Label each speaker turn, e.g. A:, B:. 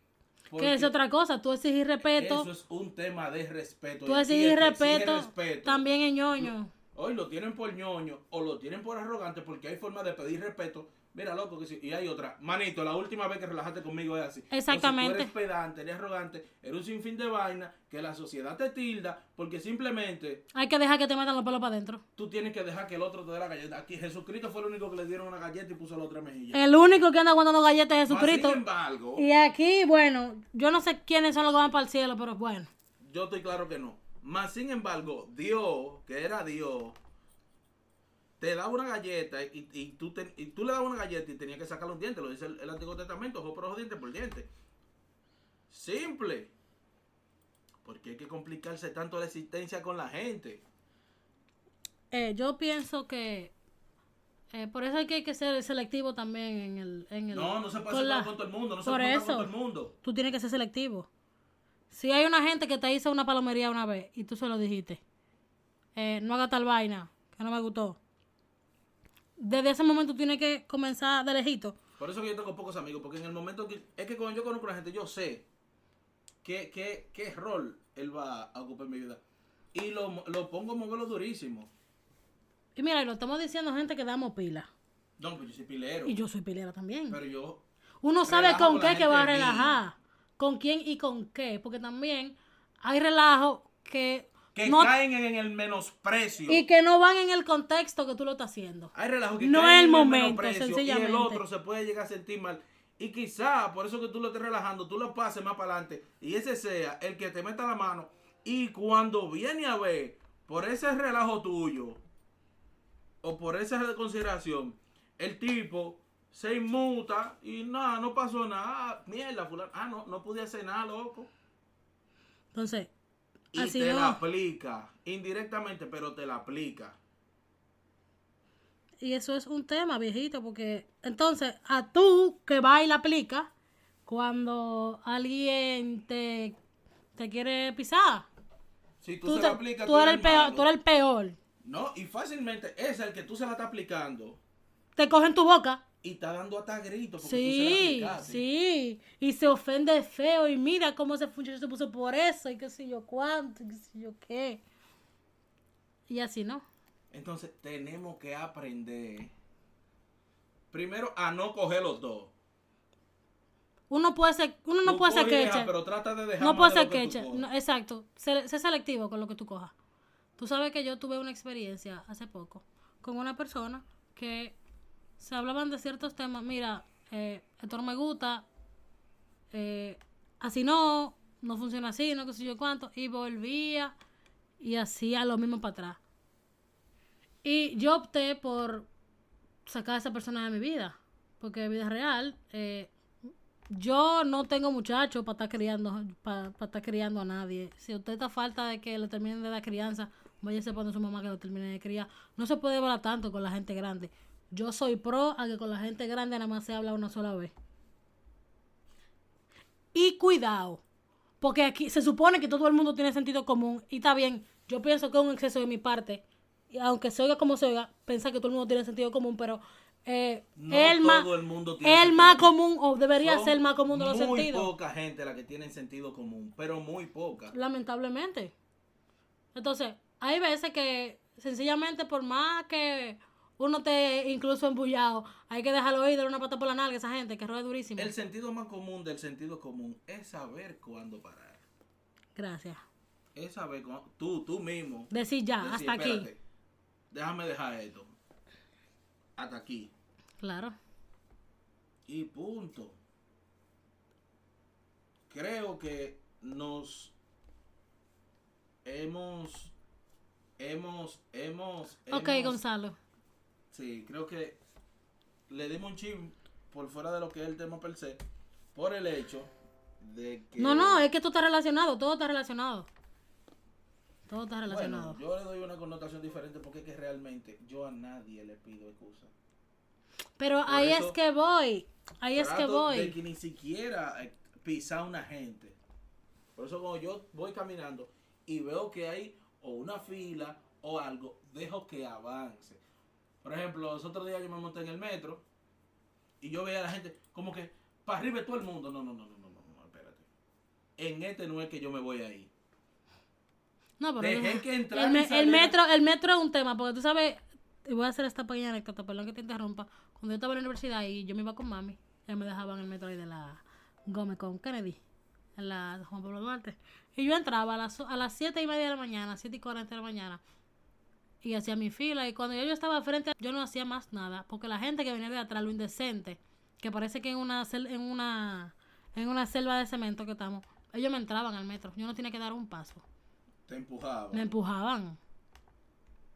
A: Que es otra cosa, tú exigir respeto,
B: Eso es un tema de respeto.
A: tú exigir respeto,
B: respeto,
A: también es ñoño.
B: Hoy lo tienen por ñoño o lo tienen por arrogante porque hay forma de pedir respeto. Mira, loco, que sí. Y hay otra. Manito, la última vez que relajaste conmigo es así.
A: Exactamente.
B: Entonces, tú eres pedante, eres arrogante, eres un sinfín de vaina que la sociedad te tilda porque simplemente
A: Hay que dejar que te metan los pelos para adentro.
B: tú tienes que dejar que el otro te dé la galleta. Aquí Jesucristo fue el único que le dieron una galleta y puso la otra mejilla.
A: El único que anda aguantando galletas es
B: Mas,
A: Jesucristo.
B: sin embargo,
A: Y aquí, bueno, yo no sé quiénes son los que van para el cielo, pero bueno.
B: yo estoy claro que no. Más sin embargo, Dios, que era Dios, te da una galleta y, y tú, te- y tú le dabas una galleta y tenías que sacar los dientes. Lo dice el, el Antiguo Testamento, ojo por ojo, diente por diente. Simple. Porque hay que complicarse tanto la existencia con la gente.
A: Eh, yo pienso que eh, por eso hay que, hay que ser selectivo también en el... En el
B: No, no se puede
A: con la-
B: con todo el mundo, no se
A: por
B: puede
A: eso.
B: con todo el mundo.
A: Tú tienes que ser selectivo. Si hay una gente que te hizo una palomería una vez y tú se lo dijiste, eh, no haga tal vaina, que no me gustó. Desde ese momento tienes que comenzar de lejito.
B: Por eso que yo tengo pocos amigos, porque en el momento que... Es que cuando yo conozco a la gente, yo sé qué, qué, qué rol él va a ocupar en mi vida. Y lo, lo pongo a moverlo durísimo.
A: Y mira, y lo estamos diciendo gente que damos pila.
B: No, pues yo soy pilero.
A: Y yo soy pilera también.
B: Pero yo...
A: Uno sabe
B: relajo
A: con qué que va a relajar. Con quién y con qué. Porque también hay relajos que,
B: Que
A: no,
B: caen en el menosprecio.
A: y que no van en el contexto que tú lo estás haciendo.
B: Hay relajos que
A: No
B: caen
A: es el
B: en
A: momento, sencillamente.
B: Y el otro se puede llegar a sentir mal. Y quizá, por eso que tú lo estés relajando, tú lo pases más para adelante. Y ese sea el que te meta la mano. Y cuando viene a ver, por ese relajo tuyo, o por esa consideración, el tipo se inmuta y nada, no pasó nada. Mierda, fulano. Ah, no, no pude hacer nada, loco.
A: Entonces,
B: Y
A: así
B: te
A: no.
B: la aplica. Indirectamente, pero te la aplica.
A: Y eso es un tema, viejito, porque entonces a tú que va y la aplica cuando alguien te, te quiere pisar.
B: Si tú,
A: Tú,
B: se
A: te-
B: la aplicas,
A: tú eres el peor,
B: malo.
A: tú eres el peor.
B: No, y fácilmente es el que tú se la estás aplicando
A: Te cogen tu boca.
B: Y está dando hasta gritos porque
A: Sí,
B: tú se la
A: sí. Y se ofende feo y mira cómo ese muchacho se puso por eso y qué sé yo cuánto y qué sé yo qué. Y así, ¿no?
B: Entonces tenemos que aprender primero a no coger los dos.
A: Uno puede ser, uno no
B: Tú
A: puede ser queche.
B: pero trata de dejar
A: No puede
B: de
A: ser
B: lo que tú
A: queche.
B: coges.
A: No, exacto. Sé, sé selectivo con lo que tú cojas. Tú sabes que yo tuve una experiencia hace poco con una persona que se hablaban de ciertos temas. Mira, eh, esto no me gusta. eh, así no. No funciona así, no qué sé yo cuánto. Y volvía y hacía lo mismo para atrás. Y yo opté por sacar a esa persona de mi vida. Porque vida real, eh, yo no tengo muchachos para estar criando para, estar criando a nadie. Si usted está falta de que le terminen de dar crianza, váyase para su mamá que lo termine de criar. No se puede hablar tanto con la gente grande. Yo soy pro a que con la gente grande nada más se habla una sola vez. Y cuidado, Porque aquí se supone que todo el mundo tiene sentido común y está bien. Yo pienso que es un exceso de mi parte. Y aunque se oiga como se oiga, pensar que todo el mundo tiene sentido común, pero eh,
B: No
A: el más,
B: todo el mundo tiene
A: el más común, o debería
B: Son
A: ser el más común de los
B: Muy
A: sentidos.
B: poca gente la que tiene sentido común, pero muy poca.
A: Lamentablemente. Entonces, hay veces que sencillamente por más que uno esté incluso embullado, hay que dejarlo ir, darle una pata por la nalga a esa gente que rueda durísimo.
B: El sentido más común del sentido común es saber cuándo parar.
A: Gracias.
B: Es saber cuándo, tú, tú mismo.
A: Decir ya,
B: decir,
A: hasta aquí.
B: "Espérate, Déjame dejar esto. Hasta aquí.
A: Claro.
B: Y punto. Creo que nos hemos hemos hemos
A: Ok,
B: hemos-
A: Gonzalo.
B: Sí, creo que le dimos un chin por fuera de lo que es el tema per se por el hecho de que
A: No, no, es que todo está relacionado, todo está relacionado. Todo está relacionado.
B: bueno, yo le doy una connotación diferente porque es que realmente yo a nadie le pido excusa.
A: Pero
B: por
A: ahí
B: eso
A: es que voy. Ahí es que
B: Trato de
A: voy.
B: que ni siquiera eh, pisar una gente. Por eso cuando yo voy caminando y veo que hay o una fila o algo, dejo que avance. Por ejemplo, los otros días yo me monté en el metro y yo veía a la gente como que para arriba de todo el mundo. No, no, no, no, no, no, no, espérate. En este no es que yo me voy ahí.
A: No, pero
B: Dejé
A: no.
B: que entrara
A: el, me- metro, el metro es un tema, porque tú sabes, y voy a hacer esta pequeña anécdota, perdón que te interrumpa. Cuando yo estaba en la universidad y yo me iba con mami, ella me dejaba en el metro ahí de la Gómez con Kennedy, en la Juan Pablo Duarte. Y yo entraba a las, a las 7 y media de la mañana, 7 y 40 de la mañana, y hacía mi fila. Y cuando yo, yo estaba frente, yo no hacía más nada, porque la gente que venía de atrás, lo indecente, que parece que en una, en una, en una selva de cemento que estamos, ellos me entraban al metro. Yo no tenía que dar un paso.
B: Te empujaba.
A: Me empujaban.